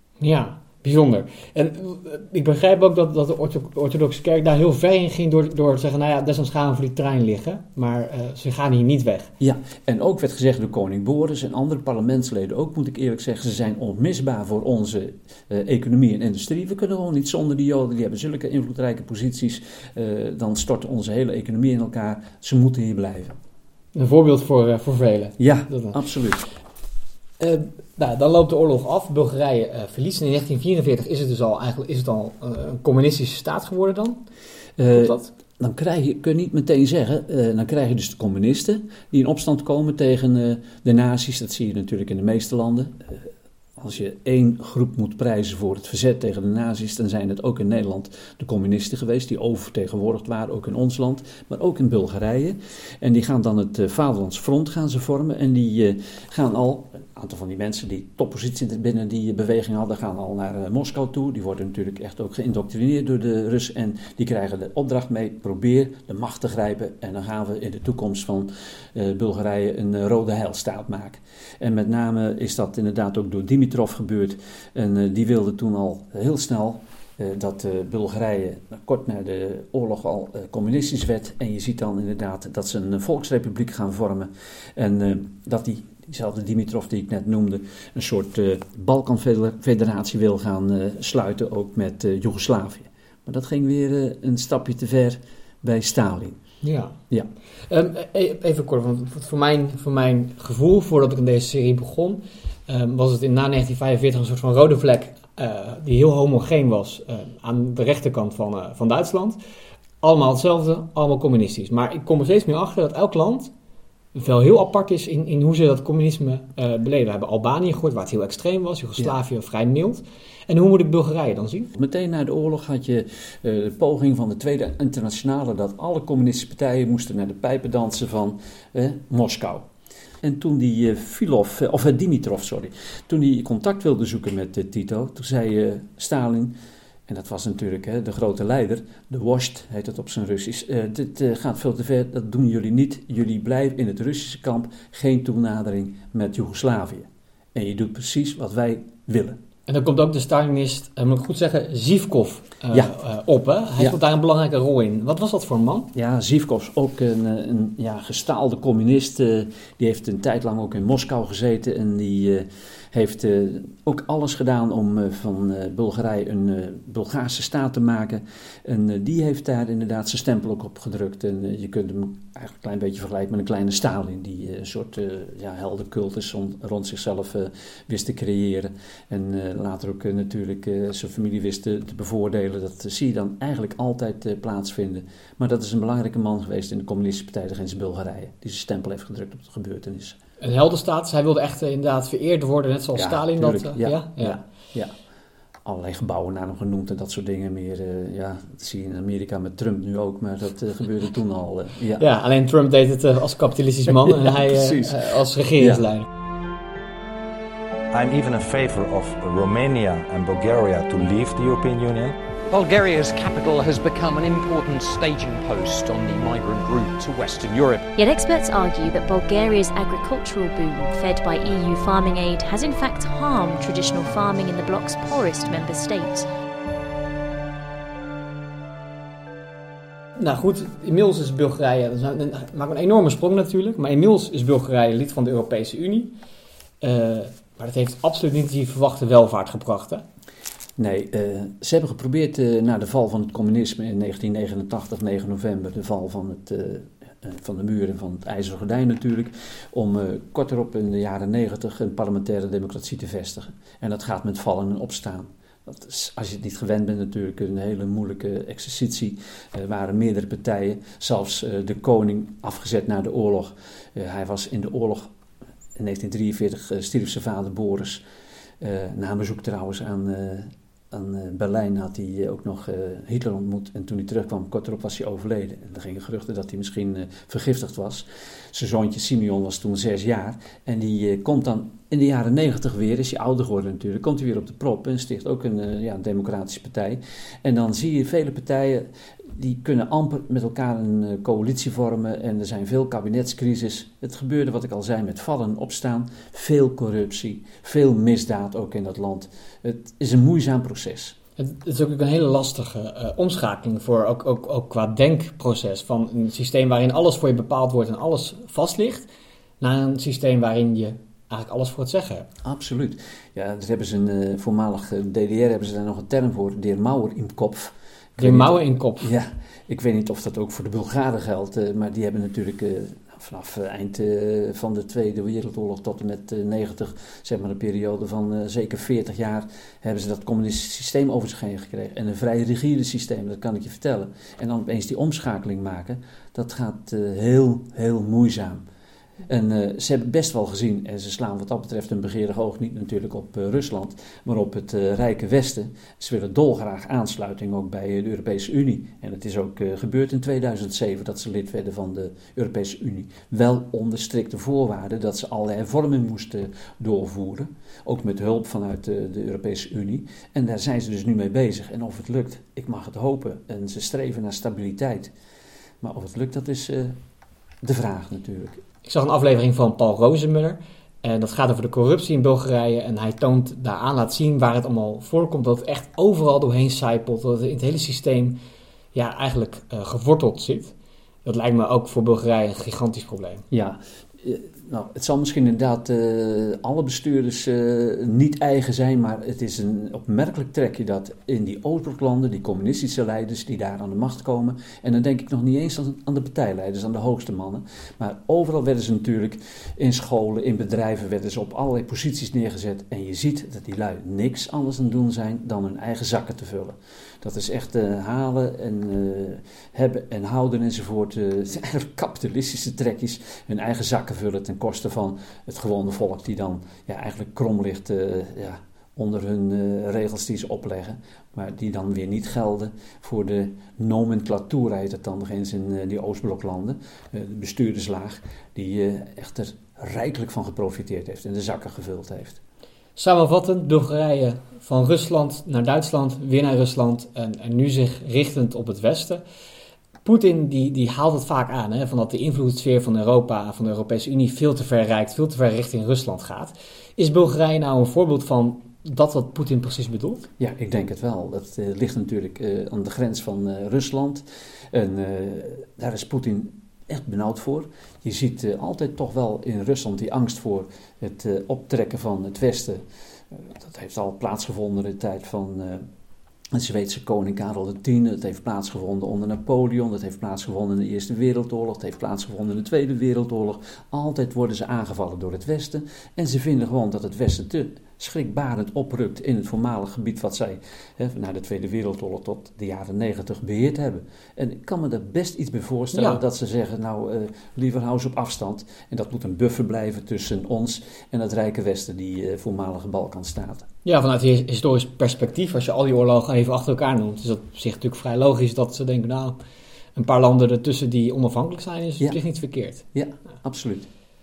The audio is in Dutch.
Ja, bijzonder. En eh, ik begrijp ook dat, dat de ortho- orthodoxe kerk daar heel ver in ging door, door te zeggen, nou ja, desnoods gaan we voor die trein liggen, maar eh, ze gaan hier niet weg. Ja, en ook werd gezegd door koning Boris en andere parlementsleden ook, moet ik eerlijk zeggen, ze zijn onmisbaar voor onze eh, economie en industrie. We kunnen gewoon niet zonder die Joden, die hebben zulke invloedrijke posities, dan stort onze hele economie in elkaar. Ze moeten hier blijven. Een voorbeeld voor, voor velen. Ja, absoluut. Nou, dan loopt de oorlog af. Bulgarije eh, verliest. En in 1944 is het dus al, eigenlijk, is het al eh, een communistische staat geworden dan? Klopt dat? dan krijg je, kun je niet meteen zeggen, dan krijg je dus de communisten die in opstand komen tegen de nazi's. Dat zie je natuurlijk in de meeste landen. Als je één groep moet prijzen voor het verzet tegen de nazi's, dan zijn het ook in Nederland de communisten geweest, die oververtegenwoordigd waren, ook in ons land, maar ook in Bulgarije. En die gaan dan het uh, Vaderlands Front gaan ze vormen en die uh, gaan al, aantal van die mensen die toppositie binnen die beweging hadden, gaan al naar uh, Moskou toe. Die worden natuurlijk echt ook geïndoctrineerd door de Russen en die krijgen de opdracht mee, probeer de macht te grijpen en dan gaan we in de toekomst van Bulgarije een rode heilstaat maken. En met name is dat inderdaad ook door Dimitrov gebeurd. En die wilde toen al heel snel dat Bulgarije kort na de oorlog al communistisch werd. En je ziet dan inderdaad dat ze een volksrepubliek gaan vormen. En dat die, diezelfde Dimitrov die ik net noemde, een soort Balkanfederatie wil gaan sluiten, ook met Joegoslavië. Maar dat ging weer een stapje te ver bij Stalin. Ja. ja. Um, even kort, want voor mijn, voor mijn gevoel, voordat ik in deze serie begon, um, was het in na 1945 een soort van rode vlek uh, die heel homogeen was uh, aan de rechterkant van, uh, van Duitsland. Allemaal hetzelfde, allemaal communistisch. Maar ik kom er steeds meer achter dat elk land wel heel apart is in, in hoe ze dat communisme beleven. We hebben Albanië gehoord, waar het heel extreem was, Joegoslavië ja. vrij mild. En hoe moet ik Bulgarije dan zien? Meteen na de oorlog had je uh, de poging van de Tweede Internationale dat alle communistische partijen moesten naar de pijpen dansen van uh, Moskou. En toen die uh, Filov, of Dimitrov, sorry, toen hij contact wilde zoeken met Tito, toen zei Stalin, en dat was natuurlijk hè, de grote leider, de Wosht heet het op zijn Russisch. Uh, dit uh, gaat veel te ver, dat doen jullie niet. Jullie blijven in het Russische kamp, geen toenadering met Joegoslavië. En je doet precies wat wij willen. En dan komt ook de Stalinist, uh, moet ik goed zeggen, Zivkov ja. op. Hè? Hij ja. speelt daar een belangrijke rol in. Wat was dat voor een man? Ja, Zivkov, ook een, een ja, gestaalde communist. die heeft een tijd lang ook in Moskou gezeten. En die heeft uh, ook alles gedaan om uh, van uh, Bulgarije een Bulgaarse staat te maken. En die heeft daar inderdaad zijn stempel ook op gedrukt. En je kunt hem eigenlijk een klein beetje vergelijken met een kleine Stalin, die een soort ja, heldencultus rond, zichzelf wist te creëren. En later ook natuurlijk zijn familie wist te, bevoordelen. Dat zie je dan eigenlijk altijd plaatsvinden. Maar dat is een belangrijke man geweest in de communistische partij tegen Bulgarije, die zijn stempel heeft gedrukt op de gebeurtenissen een heldenstaat. Hij wilde echt uh, inderdaad vereerd worden, net zoals ja, Stalin tuurlijk, dat... Uh, ja, ja, ja, ja. Allerlei gebouwen naar hem genoemd en dat soort dingen meer. Uh, ja, dat zie je in Amerika met Trump nu ook, maar dat gebeurde toen al. ja. ja, alleen Trump deed het als kapitalistisch man en hij als regeringsleider. I'm even in favor of Romania and Bulgaria to leave the European Union. Bulgaria's capital has become an important staging post on the migrant route to Western Europe. Yet experts argue that Bulgaria's agricultural boom, fed by EU farming aid, has in fact harmed traditional farming in the bloc's poorest member states. Nou goed, inmiddels is Bulgarije, dat maakt een enorme sprong natuurlijk, maar inmiddels is Bulgarije lid van de Europese Unie. Uh, maar dat heeft absoluut niet die verwachte welvaart gebracht. Hè? Nee, uh, ze hebben geprobeerd uh, na de val van het communisme in 1989, 9 november, de val van, het, uh, van de muren van het IJzeren Gordijn natuurlijk, om kort erop in de jaren 90 een parlementaire democratie te vestigen. En dat gaat met vallen en opstaan. Dat is, als je het niet gewend bent natuurlijk een hele moeilijke exercitie. Er waren meerdere partijen, zelfs de koning afgezet na de oorlog. hij was in de oorlog in 1943 stierf zijn vader Boris. na bezoek trouwens aan aan uh, Berlijn had hij uh, ook nog uh, Hitler ontmoet. En toen hij terugkwam, kort erop was hij overleden. En er gingen geruchten dat hij misschien vergiftigd was. Zijn zoontje Simeon was toen zes jaar. En die komt dan in de jaren negentig weer, is hij ouder geworden natuurlijk, komt hij weer op de prop en sticht ook een ja, democratische partij. En dan zie je vele partijen die kunnen amper met elkaar een uh, coalitie vormen en er zijn veel kabinetscrisis. Het gebeurde wat ik al zei met vallen en opstaan, veel corruptie, veel misdaad ook in dat land. Het is een moeizaam proces. Het is ook een hele lastige uh, omschakeling voor ook, ook, ook qua denkproces van een systeem waarin alles voor je bepaald wordt en alles vast ligt, naar een systeem waarin je eigenlijk alles voor het zeggen hebt. Absoluut. Ja, daar hebben ze een uh, voormalig DDR hebben ze daar nog een term voor, de Mauer in kop. De mouwen in kop. Ja, ik weet niet of dat ook voor de Bulgaren geldt, uh, maar die hebben natuurlijk uh, vanaf eh, eind eh, van de Tweede Wereldoorlog tot en met 90, zeg maar een periode van zeker 40 jaar, hebben ze dat communistische systeem over zich heen gekregen. En een vrij rigide systeem, dat kan ik je vertellen. En dan opeens die omschakeling maken, dat gaat heel, heel moeizaam. En uh, ze hebben best wel gezien, en ze slaan wat dat betreft een begeerig oog niet natuurlijk op uh, Rusland, maar op het uh, rijke Westen. Ze willen dolgraag aansluiting ook bij de Europese Unie. En het is ook gebeurd in 2007 dat ze lid werden van de Europese Unie. Wel onder strikte voorwaarden dat ze alle hervormingen moesten doorvoeren. Ook met hulp vanuit de Europese Unie. En daar zijn ze dus nu mee bezig. En of het lukt, ik mag het hopen. En ze streven naar stabiliteit. Maar of het lukt, dat is de vraag natuurlijk. Ik zag een aflevering van Paul Rozenmuller. En dat gaat over de corruptie in Bulgarije. En hij toont daaraan, laat zien waar het allemaal voorkomt. Dat het echt overal doorheen zijpelt. Dat het in het hele systeem ja, eigenlijk uh, geworteld zit. Dat lijkt me ook voor Bulgarije een gigantisch probleem. Ja, eh, nou, het zal misschien inderdaad uh, alle bestuurders uh, niet eigen zijn, maar het is een opmerkelijk trekje dat in die Oostbloklanden, die communistische leiders die daar aan de macht komen, en dan denk ik nog niet eens aan, aan de partijleiders, aan de hoogste mannen, maar overal werden ze natuurlijk in scholen, in bedrijven, werden ze op allerlei posities neergezet en je ziet dat die lui niks anders aan doen zijn dan hun eigen zakken te vullen. Dat is echt uh, halen en hebben en houden enzovoort. eigenlijk kapitalistische trekjes, hun eigen zakken vullen ten koste van het gewone volk, die dan ja, eigenlijk krom ligt uh, ja, onder hun regels die ze opleggen, maar die dan weer niet gelden voor de nomenclatuur, heet het dan nog eens in die Oostbloklanden, de bestuurderslaag, die echt er rijkelijk van geprofiteerd heeft en de zakken gevuld heeft. Samenvattend, Bulgarije van Rusland naar Duitsland, weer naar Rusland en, en nu zich richtend op het Westen. Poetin die, die haalt het vaak aan, hè, van dat de invloedssfeer van Europa, van de Europese Unie, veel te ver reikt, veel te ver richting Rusland gaat. Is Bulgarije nou een voorbeeld van dat wat Poetin precies bedoelt? Ja, ik denk het wel. Dat uh, ligt natuurlijk uh, aan de grens van uh, Rusland. En daar is Poetin echt benauwd voor. Je ziet altijd toch wel in Rusland die angst voor het optrekken van het Westen. dat heeft al plaatsgevonden in de tijd van het Zweedse koning Karel X. Het heeft plaatsgevonden onder Napoleon. Het heeft plaatsgevonden in de Eerste Wereldoorlog. Het heeft plaatsgevonden in de Tweede Wereldoorlog. Altijd worden ze aangevallen door het Westen. En ze vinden gewoon dat het Westen te schrikbarend oprukt in het voormalig gebied wat zij hè, na de Tweede Wereldoorlog tot de jaren negentig beheerd hebben. En ik kan me daar best iets bij voorstellen dat ze zeggen, nou uh, liever hou ze op afstand. En dat moet een buffer blijven tussen ons en het rijke Westen, die uh, voormalige Balkanstaten. Ja, vanuit historisch perspectief, als je al die oorlogen even achter elkaar noemt, is dat op zich natuurlijk vrij logisch dat ze denken, nou, een paar landen ertussen die onafhankelijk zijn, is ja. niet verkeerd. Ja, ja, absoluut